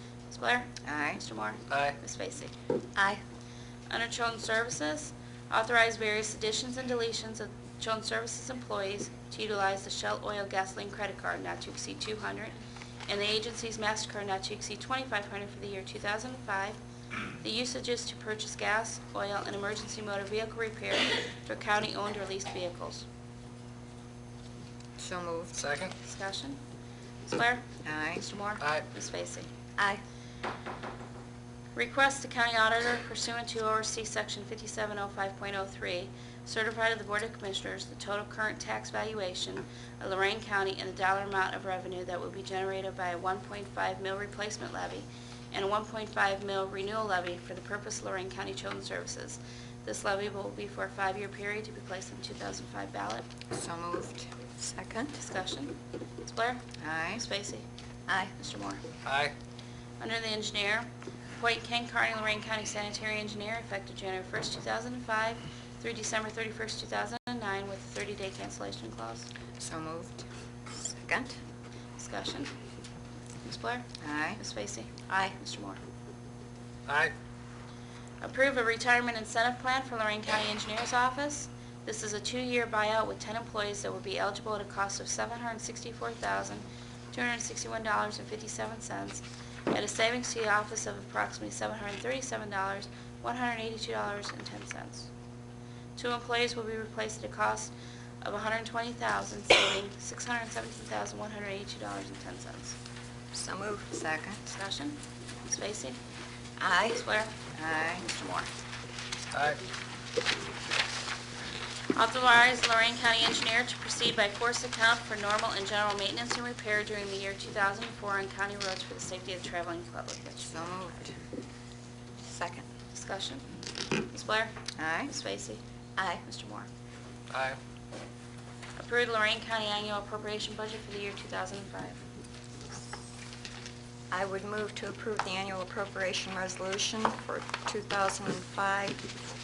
Ms. Blair? Aye. Mr. Moore? Aye. Ms. Vacy? Aye. Under Children's Services, authorize various additions and deletions of Children's Services employees to utilize the Shell Oil Gasoline Credit Card not to exceed 200 and the agency's MasterCard not to exceed 2,500 for the year 2005. The usages to purchase gas, oil, and emergency motor vehicle repair for county-owned or leased vehicles. So moved. Second? Discussion. Ms. Blair? Aye. Mr. Moore? Aye. Ms. Vacy? Aye. Request the county auditor pursuant to ORC Section 5705.03, certify to the Board of Commissioners the total current tax valuation of Lorraine County and the dollar amount of revenue that will be generated by a 1.5 mil replacement levy and a 1.5 mil renewal levy for the purpose of Lorraine County Children's Services. This levy will be for a five-year period to be placed on 2005 ballot. So moved. Second. Discussion. Ms. Blair? Aye. Ms. Vacy? Aye. Mr. Moore? Aye. Under the engineer, appoint Ken Carney, Lorraine County Sanitary Engineer, effective January 1st, 2005 through December 31st, 2009, with a 30-day cancellation clause. So moved. Second. Discussion. Ms. Blair? Aye. Ms. Vacy? Aye. Mr. Moore? Aye. Approve a retirement incentive plan for Lorraine County Engineers Office. This is a two-year buyout with 10 employees that will be eligible at a cost of $764,261.57 at a savings to the office of approximately $737, $182.10. Two employees will be replaced at a cost of $120,000, saving $617,182.10. So moved. Second. Discussion? Ms. Vacy? Aye. Ms. Blair? Aye. Mr. Moore? Aye. Authorize Lorraine County Engineer to proceed by force account for normal and general maintenance and repair during the year 2004 on county roads for the safety of the traveling public. So moved. Second. Discussion. Ms. Blair? Aye. Ms. Vacy? Aye. Mr. Moore? Aye. Approved Lorraine County Annual Appropriation Budget for the year 2005. I would move to approve the annual appropriation resolution for 2005